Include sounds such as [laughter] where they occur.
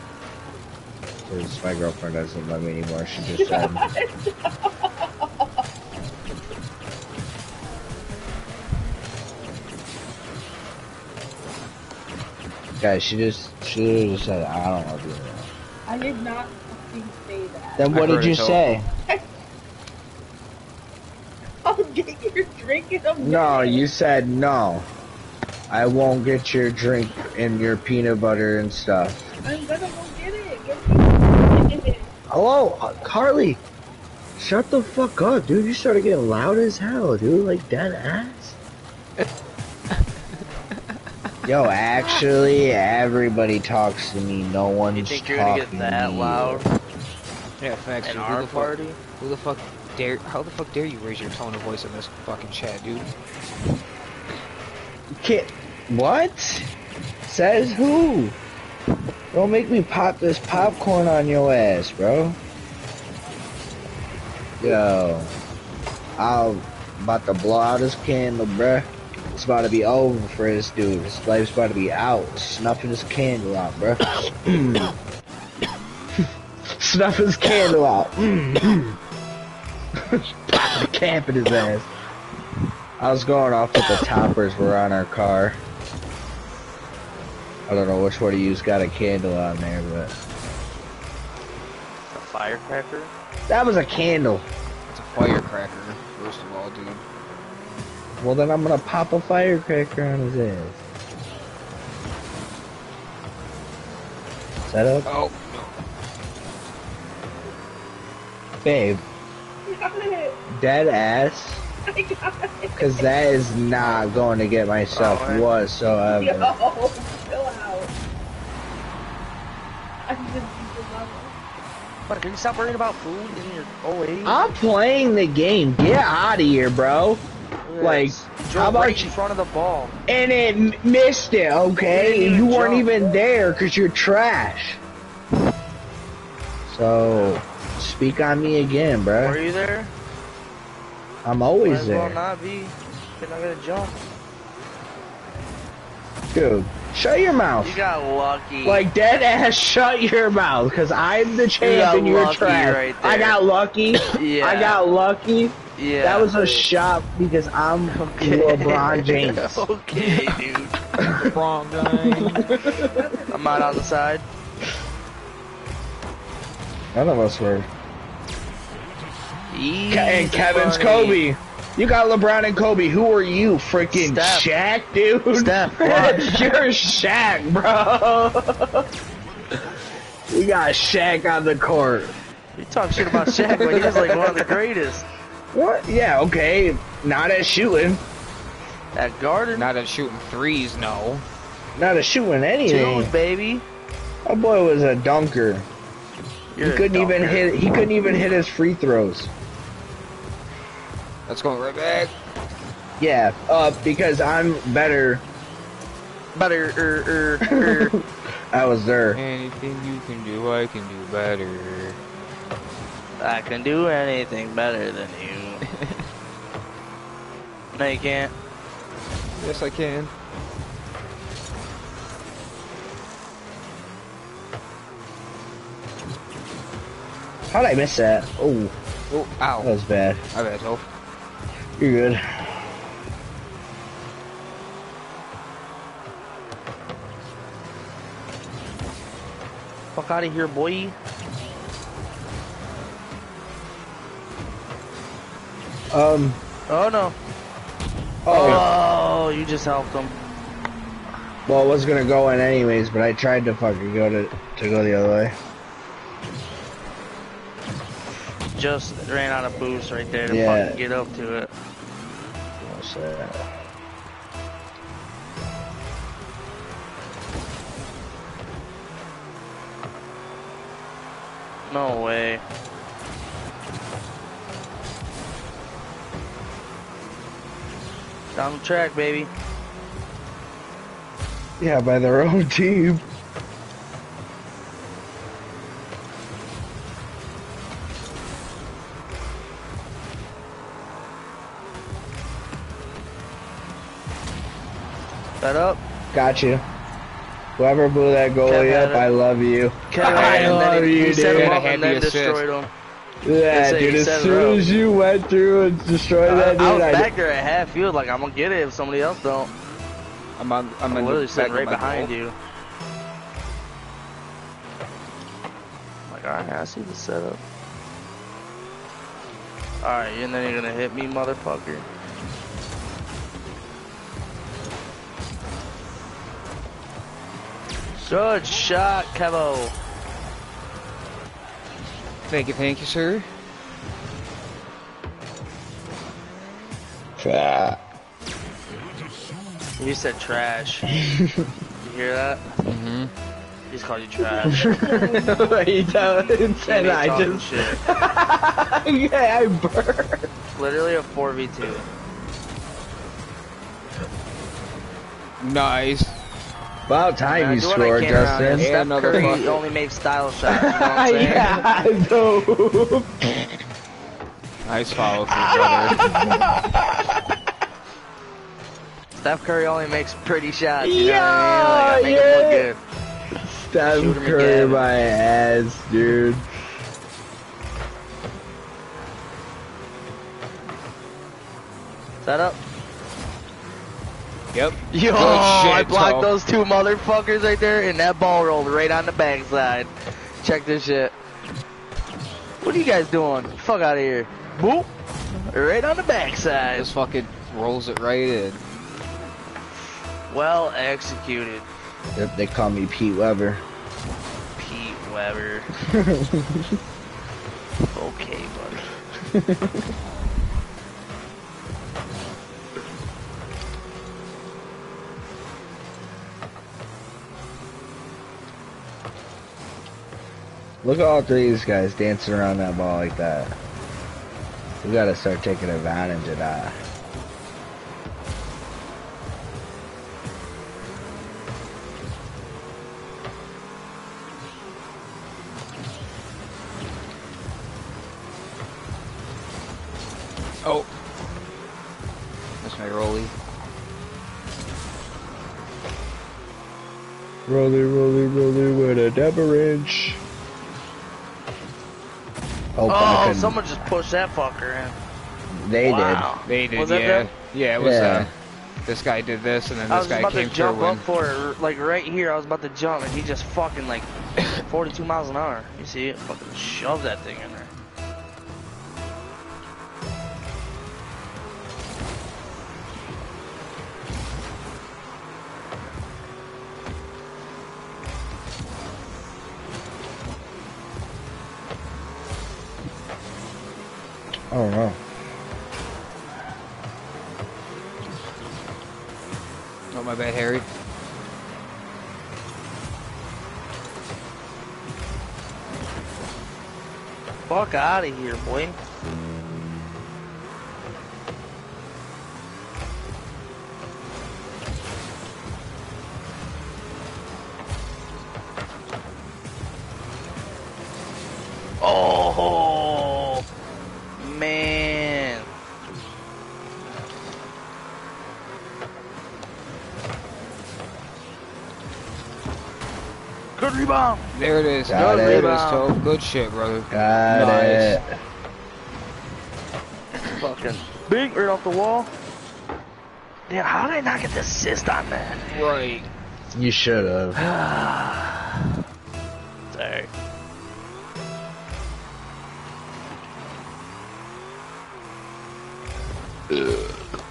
Cause my girlfriend doesn't love me anymore, she just said. Um... [laughs] Guys, she just, she just said, I don't love you anymore. I did not fucking say then what did you it, say? [laughs] I'll get your drink and I'm No, you said no. I won't get your drink and your peanut butter and stuff. I'm gonna go get it. Get it. Hello, uh, Carly. Shut the fuck up, dude. You started getting loud as hell, dude. Like dead ass. [laughs] Yo, actually, everybody talks to me. No one's You think you're gonna talking get that to you. loud Yeah, facts. in dude. Who our the fuck- party? Who the fuck dare? How the fuck dare you raise your tone of voice in this fucking chat, dude? Kid, what? Says who? Don't make me pop this popcorn on your ass, bro. Yo, I'm about to blow out his candle, bruh. It's about to be over for this dude. His life's about to be out. Snuffing his candle out, bruh. [clears throat] [laughs] Snuff his candle out. Popping a cap in his ass. I was going off what the toppers were on our car. I don't know which one of you's got a candle on there, but A firecracker? that was a candle. It's a firecracker, first of all, dude. Well, then I'm gonna pop a firecracker on his ass. Set up, Oh, babe. Dead ass, I got it. cause that is not going to get myself Oh, I- Yo, whatsoever. chill out. I just beat the level. What, can you stop worrying about food in your old age? I'm playing the game. Get out of here, bro. like, Drove how about right you- in front of the ball? And it missed it, okay? You You weren't jump. even there because you're trash. So, speak on me again, bro. Are you there? I'm Might always as well there. not be. You're not gonna jump. Dude, shut your mouth. You got lucky. Like, dead ass, shut your mouth because I'm the got champ and you're lucky trash. right I got lucky. [coughs] yeah. I got lucky. Yeah. That was a shot because I'm Okay. LeBron [laughs] James. okay, dude. [laughs] wrong guy. I'm out on the side. None of us were. Easy and Kevin's money. Kobe. You got LeBron and Kobe. Who are you? Freaking Steph. Shaq, dude? Steph, [laughs] watch. You're Shaq, bro. we got Shaq on the court. You talk shit about Shaq, but he was like one of the greatest. What? Yeah, okay. Not at shooting. At Garden, Not at shooting threes, no. Not at shooting anything. twos, baby. That boy was a dunker. You're he couldn't even dunker. hit. He couldn't even hit his free throws. That's going right back. Yeah, uh, because I'm better. Better, er, er, er. [laughs] I was there. Anything you can do, I can do better. I can do anything better than you. [laughs] no, you can't. Yes, I can. How'd I miss that? Oh, Oh, ow. that was bad. I bet, Toph. You're good. Fuck out of here, boy. Um. Oh no. Oh. Oh, you just helped him. Well, it was gonna go in anyways, but I tried to fucking go to to go the other way. Just ran out of boost right there to Yeah. fucking get up to it. What's that? No way. Down the track, baby. Yeah, by their own [laughs] team. That up? Got you. Whoever blew that goalie Kev up, I love you. Kev I love he, you, he set Him up and then destroyed him. Yeah, dude, as soon as you went through and destroyed uh, that dude, I was I back there at half field, like, I'm gonna get it if somebody else don't. I'm on, I'm, I'm literally sitting right behind goal. you. I'm like, alright, I see the setup. Alright, and then you're gonna hit me, motherfucker. Good shot, Kevo. Thank you, thank you, sir. Fat. You said trash. [laughs] you hear that? Mm-hmm. He's called you trash. what you telling Can't said be I talking just shit. [laughs] yeah, I burned. Literally a 4v2. Nice. About time Man, you do what I scored, can around. Justin. Yeah, Steph Curry only makes style shots. You know what I'm [laughs] saying? yeah, no. Nice follow through, [laughs] brother. Steph Curry only makes pretty shots. You know what I mean? Like, I make Yeah, look yeah. good. Steph Curry again. my ass, dude. Set up. Yep. Yo, Good I blocked Toe. those two motherfuckers right there, and that ball rolled right on the backside. Check this shit. What are you guys doing? Fuck out of here. Boop. Right on the backside. Just fucking rolls it right in. Well executed. Yep, they call me Pete Weber. Pete Weber. [laughs] okay, buddy. [laughs] Look at all three of these guys dancing around that ball like that. We gotta start taking advantage of that. Oh. That's my rolly. Rolly, rolly, rolly with a double inch. Oh, Oh, someone just pushed that fucker in. they wow. They did, Was yeah. Yeah, it was, Yeah. uh, this guy did this, and then I this was guy about came to jump through up and for it, like right here. I was about to jump, and he just fucking like [laughs] 42 miles an hour. You see it? Fucking shove that thing in there. Don't know. Oh, my bad, Harry. Fuck out of here, boy. There it is. Got there it. it is, Toe. Good shit, brother. Got Nice. it. Fucking big right off the wall. Damn, how did I not get the assist on that? Right. You should have. [sighs] [sighs] [sighs]